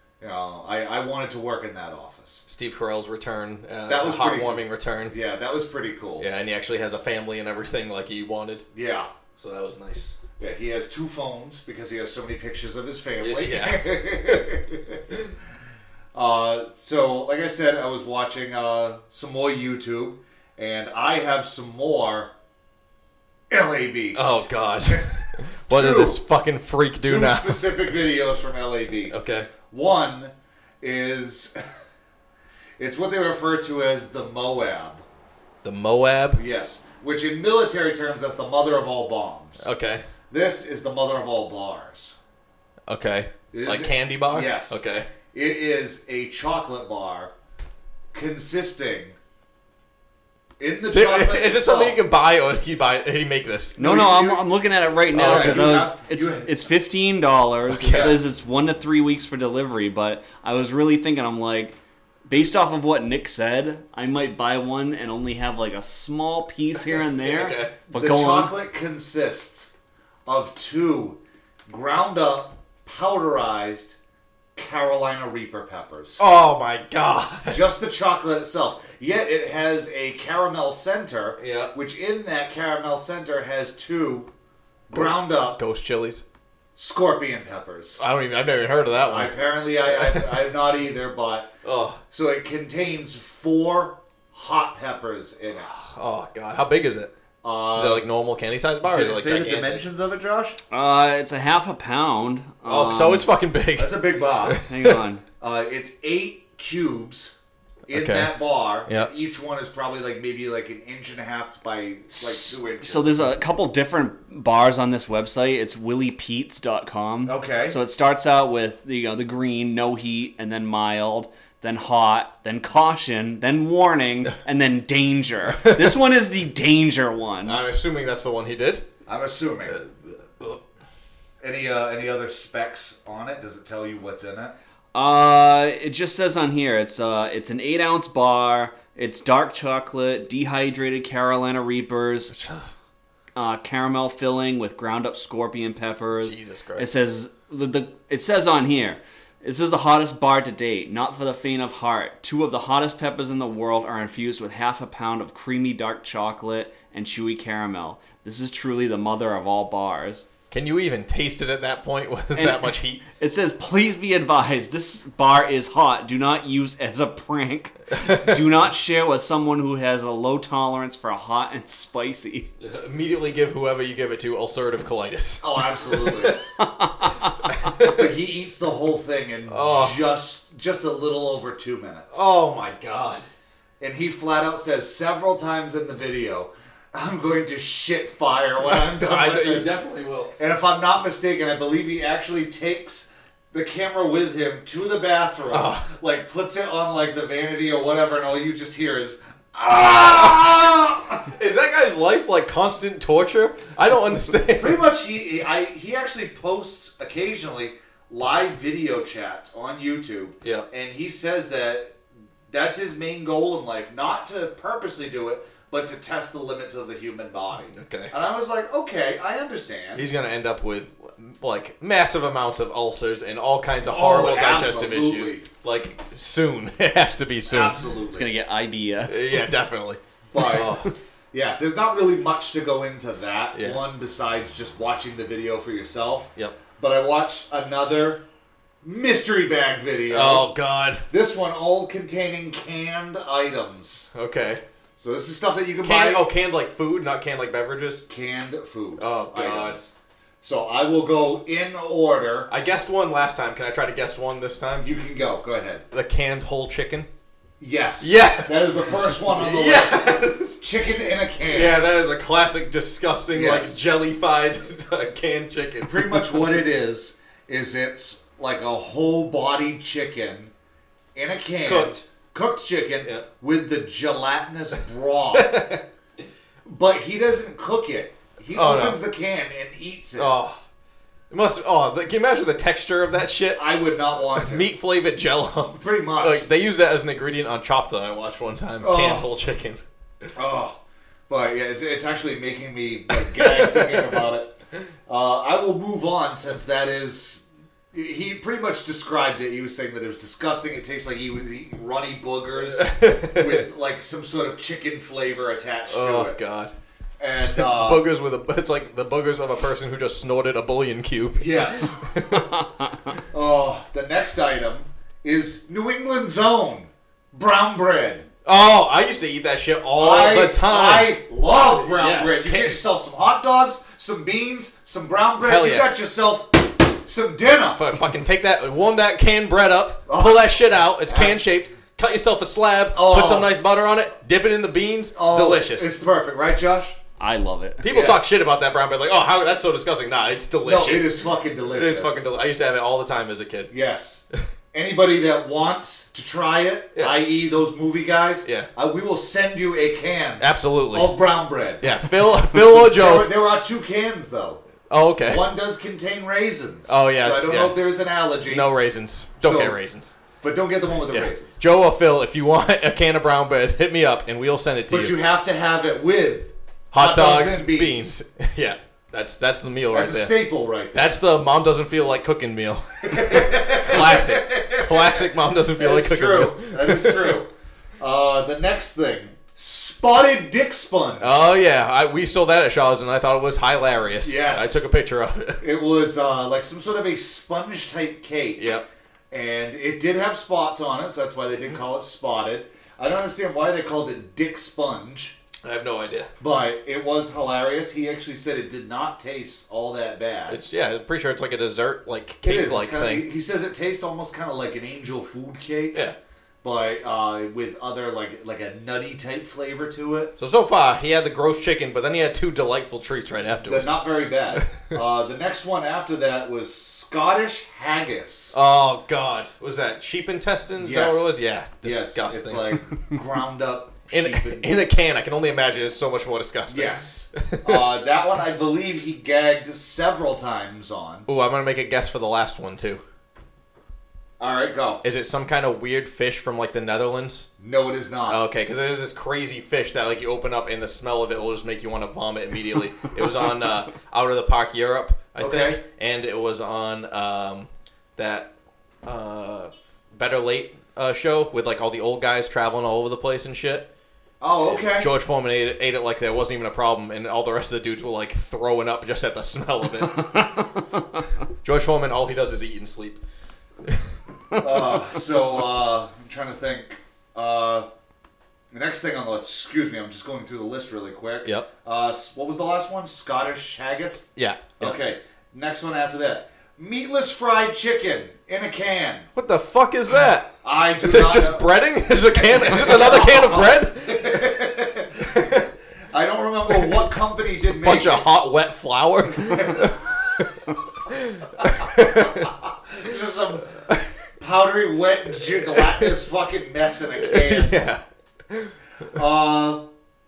You know, I, I wanted to work in that office. Steve Carell's return. Uh, That was a pretty heartwarming return. Yeah, that was pretty cool. Yeah, and he actually has a family and everything like he wanted. Yeah. So that was nice. Yeah, he has two phones because he has so many pictures of his family. uh, so, like I said, I was watching uh, some more YouTube, and I have some more LA Beast. Oh God. what did Two. this fucking freak do Two now? specific videos from LA Beast. Okay. One is it's what they refer to as the Moab. The Moab. Yes, which in military terms, that's the mother of all bombs. Okay. This is the mother of all bars. Okay. Is like it- candy bar? Yes. Okay. It is a chocolate bar consisting in the chocolate. Is this itself- something you can buy or he buy he make this? No, no, No, you- I'm, I'm looking at it right now Alright, because you I was have- it's you- it's fifteen dollars. It Okay. says it's one to three weeks for delivery, but I was really thinking I'm like, based off of what Nick said, I might buy one and only have like a small piece here and there. Okay. But the go on. chocolate consists of two ground up, powderized Carolina Reaper peppers. Oh my god. Just the chocolate itself. Yet it has a caramel center, Yeah. which in that caramel center has two ground up Ghost chilies. scorpion peppers. I don't even I've never even heard of that one. Apparently, I, I, I'm not either, but. Oh, So it contains four hot peppers in it. oh god. How big is it? Uh, Is it like normal candy size bar? or Oh, is it like gigantic? of it, Josh? Uh, it's a half a pound. Oh, Um, so it's fucking big. That's a big bar. hang on. uh, it's eight cubes in Okay. that bar. Yep. Each one is probably like maybe like an inch and a half by like two inches. So there's a couple different bars on this website. It's willypeets.com. Okay. So it starts out with you know the green, no heat, and then mild, then hot, then caution, then warning, and then danger. this one is the danger one. I'm assuming that's the one he did. I'm assuming. Uh, Any uh, any other specs on it? Does it tell you what's in it? Uh, it just says on here it's uh it's an eight ounce bar. It's dark chocolate, dehydrated Carolina Reapers, uh, caramel filling with ground up scorpion peppers. Jesus It Christ. says the, the it says on here. This is the hottest bar to date, not for the faint of heart. Two of the hottest peppers in the world are infused with half a pound of creamy dark chocolate and chewy caramel. This is truly the mother of all bars. Can you even taste it at that point with And- that much heat? It says, please be advised, this bar is hot. Do not use as a prank. Do not share with someone who has a low tolerance for hot and spicy. Immediately give whoever you give it to ulcerative colitis. Oh, absolutely. But he eats the whole thing in Oh. just just a little over two minutes. Oh my god. And he flat out says several times in the video, "I'm going to shit fire when I'm done I, with you this." definitely will. And if I'm not mistaken, I believe he actually takes the camera with him to the bathroom, Ah. like puts it on like the vanity or whatever, and all you just hear is Ah. ah. Is that guy's life like constant torture? I don't understand. Pretty much, he he- I, he actually posts occasionally live video chats on YouTube. Yeah. and he says that that's his main goal in life, not to purposely do it, but to test the limits of the human body. Okay. And I was like, okay, I understand. He's gonna end up with like massive amounts of ulcers and all kinds of horrible digestive Oh, absolutely. issues. Like soon, it has to be soon. Absolutely. It's gonna get IBS. Yeah, definitely. But Oh. yeah, there's not really much to go into that Yeah. one besides just watching the video for yourself. Yep. But I watched another mystery bag video. Oh god. This one all containing canned items. Okay. So this is stuff that you can Canned, buy oh, canned like food, not canned like beverages. canned food. Oh, God. items. So I will go in order. I guessed one last time. Can I try to guess one this time? You can go. Go ahead. The canned whole chicken. Yes. Yes. That is the first one on the list. Yes. Chicken in a can. Yeah, that is a classic, disgusting, Yes. like jellified canned chicken. pretty much what it is is it's like a whole bodied chicken in a can Cooked. cooked chicken Yeah. with the gelatinous broth but he doesn't cook it he Oh, no. opens the can and eats it Oh, it must. Oh, the, can you imagine the texture of that shit? i would not want to Meat flavored jello. pretty much like they use that as an ingredient on Chopped that I watched one time. Oh. Canned whole chicken. oh but yeah it's, it's actually making me like gag thinking about it uh, i will move on since that is he pretty much described it. He was saying that it was disgusting. It tastes like he was eating runny boogers. with like some sort of chicken flavor attached to oh it. god. And uh, boogers with a. It's like the boogers of a person who just snorted a bullion cube. yes. oh, the next item is New England's own brown bread. Oh, I used to eat that shit all the time. I love brown Yes. bread. You get yourself some hot dogs, some beans, some brown bread. Hell you yeah. got yourself some dinner. Fu- fucking take that, warm that canned bread up, pull that shit out. It's can shaped. Cut yourself a slab, Oh. put some nice butter on it, dip it in the beans. Oh, delicious. It's perfect, right, Josh? I love it. People Yes. talk shit about that brown bread, like, oh, how that's so disgusting. Nah, it's No, delicious. it is fucking delicious. It's fucking delicious. I used to have it all the time as a kid. Yes. Anybody that wants to try it, Yeah. i.e., those movie guys, Yeah. uh, we will send you a can Absolutely. of brown bread. Yeah, Phil, Phil or There, were- Joe. there are two cans though. Oh, okay. One does contain raisins. Oh, yeah, So I don't yeah. know if there is an allergy. No raisins. Don't So- get raisins. But don't get the one with the Yeah. raisins. Joe or Phil, if you want a can of brown bread, hit me up and we'll send it to But you. you have to have it with Hot, dogs, and beans. beans. yeah, that's that's the meal That's right a there. staple right there. That's the mom doesn't feel like cooking meal. Classic. Classic mom doesn't feel That like is cooking true. meal. that is true. Uh, the next thing, spotted dick sponge. Oh yeah, I, we sold that at Shaw's and I thought it was hilarious. Yes. I took a picture of it. It was uh, like some sort of a sponge type cake. yep. And it did have spots on it, so that's why they did call it spotted. I don't understand why they called it dick sponge. I have no idea. But it was hilarious. He actually said it did not taste all that bad. It's yeah, I'm pretty sure it's like a dessert, like It is. cake, It's like kinda- thing. He says it tastes almost kind of like an angel food cake. Yeah. But uh, with other like like a nutty type flavor to it. So so far, he had the gross chicken, but then he had two delightful treats right They're afterwards. not very bad. uh, the next one after that was Scottish haggis. oh God, was that sheep intestines? Is that what Yes. it was? Yeah, Yes, disgusting. it's like ground up. in, sheep and- in a can, I can only imagine it's so much more disgusting. yes. uh, that one I believe he gagged several times on. Ooh, I'm gonna make a guess for the last one too. All right, go. Is it some kind of weird fish from like the Netherlands? No, it is not. Okay, because there's this crazy fish that like you open up and the smell of it will just make you want to vomit immediately. it was on uh, Out of the Park Europe, I Okay. think, and it was on um, that uh, Better Late uh, show with like all the old guys traveling all over the place and shit. oh, okay. George Foreman ate it, ate it like there wasn't even a problem, and all the rest of the dudes were like throwing up just at the smell of it. George Foreman, all he does is eat and sleep. Uh, so uh, I'm trying to think. Uh, the next thing on the list. Excuse me, I'm just going through the list really quick. Yep. Uh, s- what was the last one? Scottish haggis. Yeah. yeah. Okay. Next one after that, meatless fried chicken in a can. What the fuck is that? I do Is this not just know- breading? Is this a can? Is this another can of bread? I don't remember what company did make Bunch it. of hot, wet flour. It's just some powdery, wet, gelatinous fucking mess in a can. yeah. Uh,